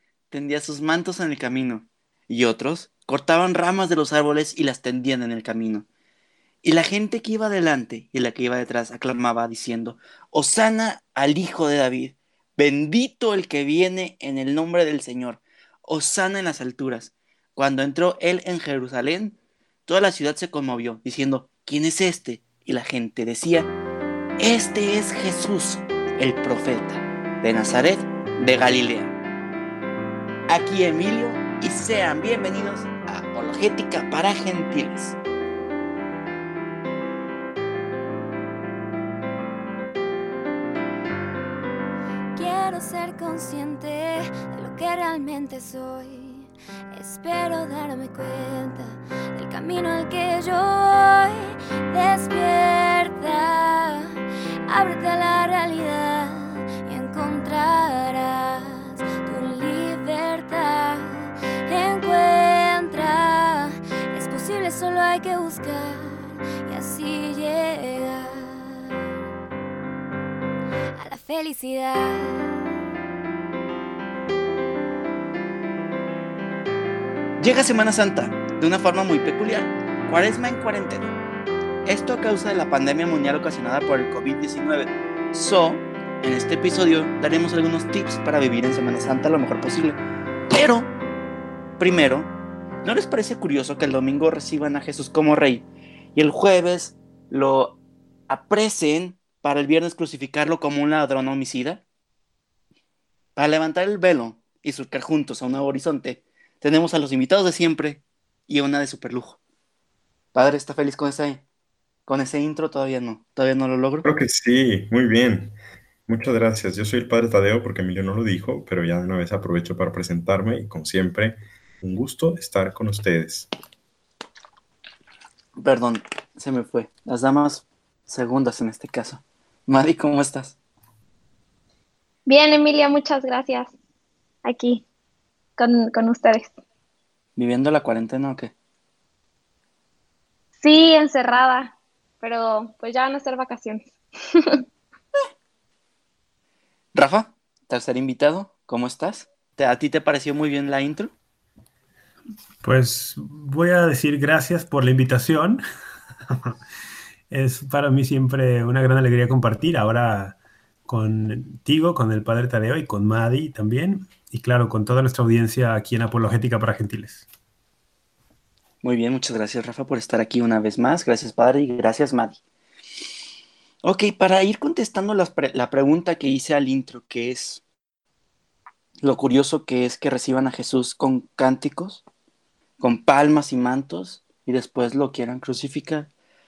tendía sus mantos en el camino, y otros cortaban ramas de los árboles y las tendían en el camino. Y la gente que iba delante y la que iba detrás aclamaba diciendo, Osana al Hijo de David, bendito el que viene en el nombre del Señor, Osana en las alturas. Cuando entró él en Jerusalén, toda la ciudad se conmovió, diciendo, ¿quién es este? Y la gente decía, este es Jesús, el profeta, de Nazaret, de Galilea. Aquí Emilio y sean bienvenidos a Apologética para Gentiles. Quiero ser consciente de lo que realmente soy. Espero darme cuenta del camino al que yo voy. Despierta, ábrete a la realidad encontrarás tu libertad. Encuentra, es posible, solo hay que buscar y así llegar a la felicidad. Llega Semana Santa de una forma muy peculiar, cuaresma en cuarentena. Esto a causa de la pandemia mundial ocasionada por el COVID-19. So, en este episodio daremos algunos tips para vivir en Semana Santa lo mejor posible. Pero, primero, ¿no les parece curioso que el domingo reciban a Jesús como rey y el jueves lo aprecen para el viernes crucificarlo como un ladrón homicida? Para levantar el velo y surcar juntos a un nuevo horizonte, tenemos a los invitados de siempre y a una de super lujo. Padre, ¿está feliz con ese, con ese intro? Todavía no, todavía no lo logro. Creo que sí, muy bien. Muchas gracias. Yo soy el padre Tadeo porque Emilio no lo dijo, pero ya de una vez aprovecho para presentarme y como siempre, un gusto estar con ustedes. Perdón, se me fue. Las damas segundas en este caso. Madi, ¿cómo estás? Bien, Emilia, muchas gracias. Aquí, con, con ustedes. ¿Viviendo la cuarentena o qué? Sí, encerrada, pero pues ya van a ser vacaciones. Rafa, tercer invitado, ¿cómo estás? ¿Te- ¿A ti te pareció muy bien la intro? Pues voy a decir gracias por la invitación. Es para mí siempre una gran alegría compartir ahora contigo, con el padre Tadeo y con Madi también. Y claro, con toda nuestra audiencia aquí en Apologética para Gentiles. Muy bien, muchas gracias Rafa por estar aquí una vez más. Gracias padre y gracias Madi. Ok, para ir contestando la pregunta que hice al intro, que es lo curioso que es que reciban a Jesús con cánticos, con palmas y mantos, y después lo quieran crucificar.